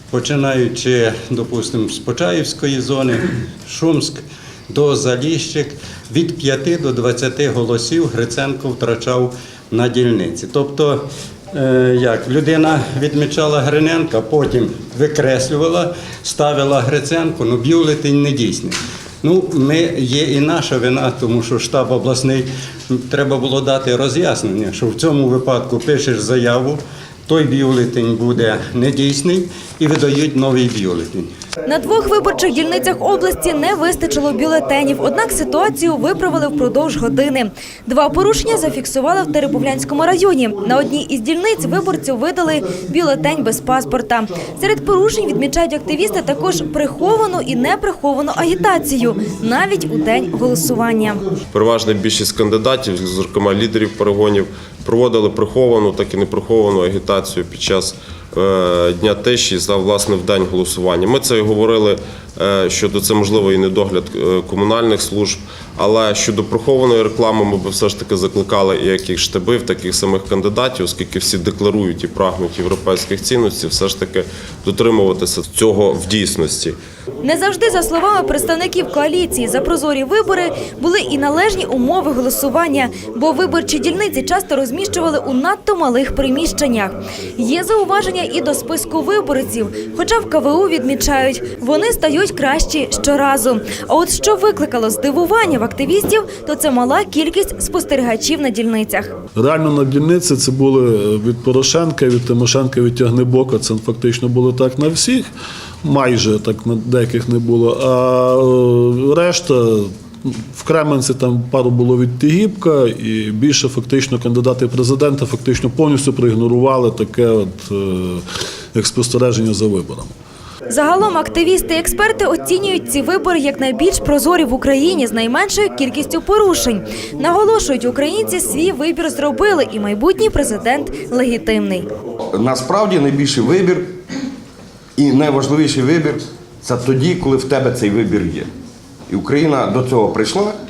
починаючи, допустимо, з Почаївської зони, Шумськ до Заліщик, від 5 до 20 голосів Гриценко втрачав на дільниці. Тобто, е, як людина відмічала Гриненка, потім викреслювала, ставила Гриценко, ну бюлетень не дійсний. Ну, ми є і наша вина, тому що штаб обласний треба було дати роз'яснення, що в цьому випадку пишеш заяву, той бюлетень буде недійсний і видають новий бюлетень. На двох виборчих дільницях області не вистачило бюлетенів, однак ситуацію виправили впродовж години. Два порушення зафіксували в Теребовлянському районі. На одній із дільниць виборцю видали бюлетень без паспорта. Серед порушень відмічають активісти також приховану і неприховану агітацію, навіть у день голосування. Переважна більшість кандидатів, зокрема лідерів перегонів, проводили приховану, так і неприховану агітацію під час дня тиші за власне в день голосування. Ми це і говорили е, щодо це можливо і недогляд е, комунальних служб. Але щодо прихованої реклами, ми б все ж таки закликали і як і штабів, так і самих кандидатів, оскільки всі декларують і прагнуть європейських цінностей, все ж таки дотримуватися цього в дійсності. Не завжди, за словами представників коаліції, за прозорі вибори були і належні умови голосування, бо виборчі дільниці часто розміщували у надто малих приміщеннях. Є зауваження і до списку виборців, хоча в КВУ відмічають, вони стають кращі щоразу. А от що викликало здивування в активістів, то це мала кількість спостерігачів на дільницях. Реально на дільниці це були е, від Порошенка, від Тимошенка, від Тягнебока. Це фактично було так на всіх, майже так на деяких не було. А е, решта в Кременці там пару було від Тігіпка, і більше фактично кандидати в президента фактично повністю проігнорували таке от, е, як спостереження за виборами. Загалом активісти і експерти оцінюють ці вибори як найбільш прозорі в Україні з найменшою кількістю порушень. Наголошують, українці свій вибір зробили, і майбутній президент легітимний. Насправді найбільший вибір і найважливіший вибір це тоді, коли в тебе цей вибір є. І Україна до цього прийшла,